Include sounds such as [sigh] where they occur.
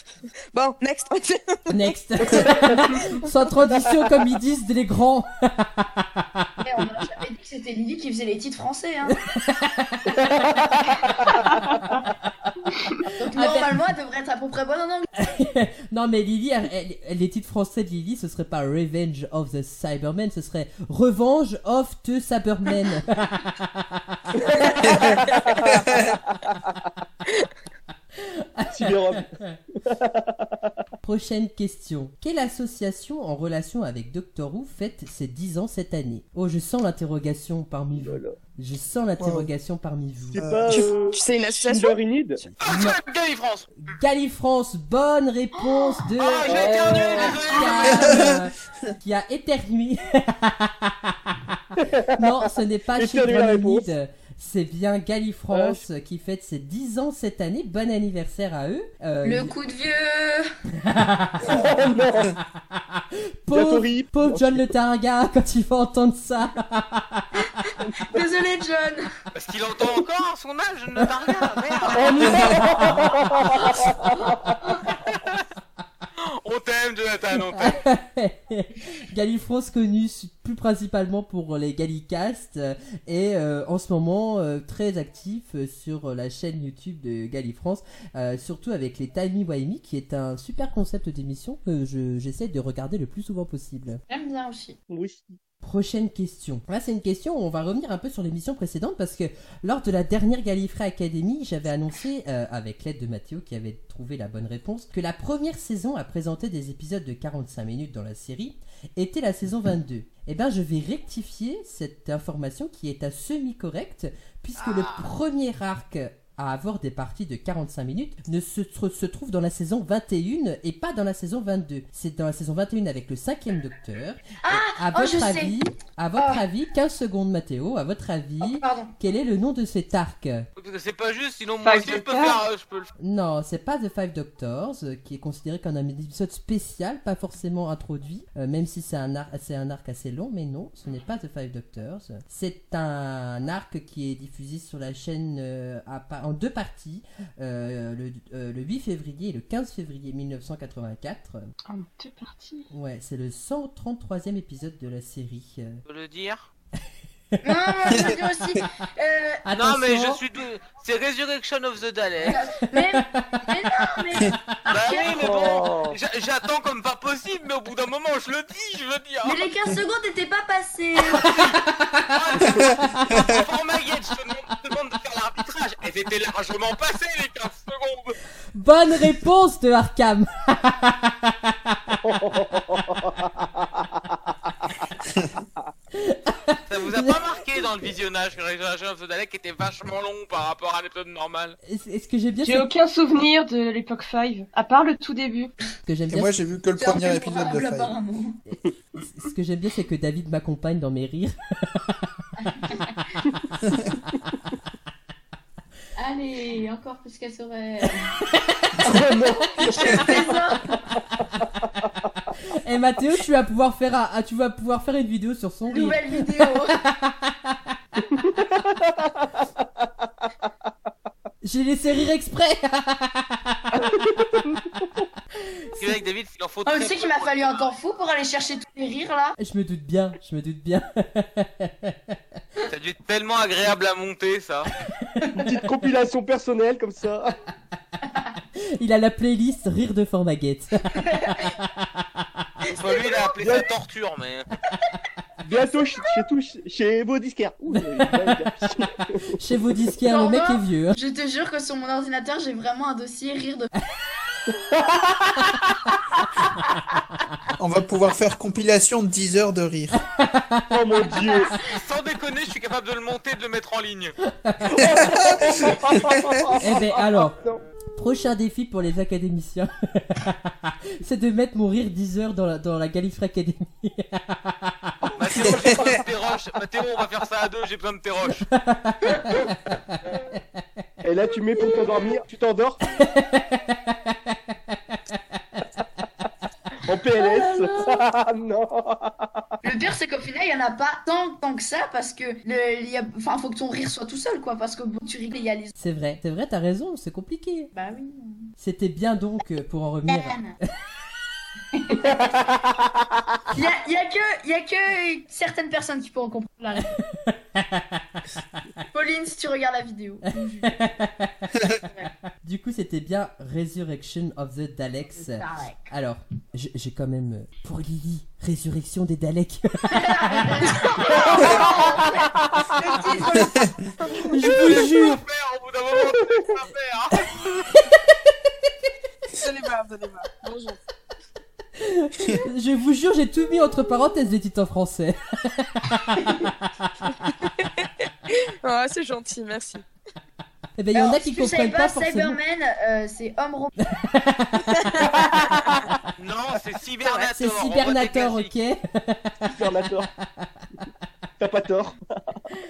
Bon, next. [laughs] Next. Sans transition, comme ils disent les grands. Eh, on n'a jamais dit que c'était Lily qui faisait les titres français. Hein. Ah, Donc ben. normalement, elle devrait être à peu près bonne en anglais. Non, mais Lily, elle- elle- elle- les titres français de Lily, ce serait pas Revenge of the Cybermen, ce serait Revenge of the Cybermen. [laughs] Cyberhomme. Prochaine question. Quelle association en relation avec Doctor Who fête ses 10 ans cette année Oh, je sens l'interrogation parmi vous. Voilà. Je sens l'interrogation parmi vous. C'est Euh, pas. tu- euh, Tu sais, une association Silver in Need Ah, Gagne France Galifrance, bonne réponse de... Ah, j'ai éternué, Arkham, euh, qui a éternué. [laughs] non, ce n'est pas chez Éternuer la Gremlin. C'est bien Galifrance qui fête ses 10 ans cette année. Bon anniversaire à eux. Euh, Le coup de vieux. Oh non pauvre, Gatori. pauvre John le Targa [laughs] quand il va entendre ça. Désolé, John. Parce qu'il entend encore à son âge, ne t'a rien, merde Oh non On t'aime, Jonathan, on t'aime [laughs] Galifrance connu su- plus principalement pour les Gallicasts euh, et euh, en ce moment euh, très actif euh, sur la chaîne YouTube de Galifrance, euh, surtout avec les Timey Wimey qui est un super concept d'émission que je- j'essaie de regarder le plus souvent possible. J'aime bien aussi. Oui. prochaine question. Là, c'est une question où on va revenir un peu sur l'émission précédente parce que lors de la dernière Gallifrey Academy, j'avais annoncé, euh, avec l'aide de Mathéo qui avait trouvé la bonne réponse, que la première saison à présenter des épisodes de 45 minutes dans la série était la saison 22. Eh bien, je vais rectifier cette information qui est à semi-correcte puisque le Ah. premier arc à avoir des parties de 45 minutes ne se, tr- se trouve dans la saison 21 et pas dans la saison 22. C'est dans la saison 21 avec le cinquième docteur. Et à oh, votre je sais. Oh. avis, à votre avis, 15 secondes Mathéo, à votre avis, quel est le nom de cet arc Parce que c'est pas juste, sinon moi aussi je peux faire. euh, je peux le faire. Non, c'est pas The Five Doctors, euh, qui est considéré comme un épisode spécial, pas forcément introduit, euh, même si c'est un, ar- c'est un arc assez long, mais non, ce n'est pas The Five Doctors. C'est un arc qui est diffusé sur la chaîne euh, à pa- en deux parties, euh, le, euh, le 8 février et le 15 février 1984. En deux parties Ouais, c'est le 133e épisode de la série. euh. Je peux le dire. Euh, Attention. Non, mais je suis. dou- C'est Resurrection of the [laughs] Daleks. [laughs] Bah oui, mais bon, j'a- j'attends comme pas possible, mais au bout d'un moment, je le dis, je veux [laughs] dire. Mais les 15 secondes n'étaient pas [laughs] passées. Oh my god, je te demande- je te demande de faire l'arbitrage. Elles étaient largement passées, les 15 secondes. Bonne réponse de Arkham Ça vous a pas marqué dans le visionnage que Resurrection of the Dalek était vachement long par rapport à l'épisode normal. Est-ce est-ce que j'ai bien J'ai aucun souvenir de l'époque 5, à part le tout début. que j'aime Et bien, moi, c'est- j'ai vu que le C'est un premier film épisode de horrible, Five. apparemment. ce que j'aime bien, c'est que David m'accompagne dans mes rires. [laughs] Allez, encore plus qu'elle serait. Et Mathéo, tu vas pouvoir faire, un- ah, tu vas pouvoir faire une vidéo sur son rire. Nouvelle [laughs] vidéo. J'ai laissé rire exprès. [laughs] Parce que avec David, il en faut [laughs] Ah, très tu sais peu. qu'il m'a fallu un temps fou pour aller chercher tous les rires là. je me doute bien, je me doute bien. Ça a dû être tellement agréable à monter, ça. Une petite compilation personnelle comme ça. Il a la playlist Rire de Formaguette. Enfin, lui, il a appelé ça torture, mais. Bientôt chez, chez, tout, chez Beau Disquaire. Ouh, il va dire. [laughs] Chez vos disquaires, le mec est [laughs] vieux. hein. Je te jure que sur mon ordinateur, j'ai vraiment un dossier rire de. On va pouvoir faire compilation de 10 heures de rire. [laughs] Oh mon dieu. Sans déconner, je suis capable de le monter et de le mettre [laughs] en ligne. Eh ben alors, Non. prochain défi pour les académiciens, [laughs] c'est de mettre mon rire 10 heures dans la, dans la Gallifrey Academy. [laughs] Mathéo, j'ai besoin de tes roches. Mathéo, on va faire ça à deux, j'ai besoin de tes roches. Et là, tu mets pour t'endormir. [laughs] Tu t'endors. en PLS. [laughs] Ah non. Le pire, c'est qu'au final, il y en a pas tant, tant que ça parce que le, il y a... enfin, faut que ton rire soit tout seul quoi. Parce que bon, tu rigoles, il y a les. C'est vrai, c'est vrai, t'as raison, c'est compliqué. Bah oui. C'était bien donc, euh, pour en revenir. Il y a, il y a que, il y a que certaines personnes qui pourront comprendre la réponse. [laughs] Pauline, si tu regardes la vidéo. Du coup, c'était bien Resurrection of the Daleks. Daleks. Alors, j'ai j'ai quand même euh, pour Lily Résurrection des Daleks. [laughs] Je vous le jure. Faut faire, au bout d'un moment, faut pas faire. Donnez moi donnez moi Bonjour. Je vous jure, j'ai tout mis entre parenthèses les titres en français. Ah, c'est gentil, merci. Eh ben, il y en Alors, a si qui tu le comprennent savais pas, pas, forcément. Cyberman, euh, c'est homme robot. Non, c'est Cybernator. C'est on va Cybernator, dégager. ok Faire [laughs] la tort. T'as pas tort.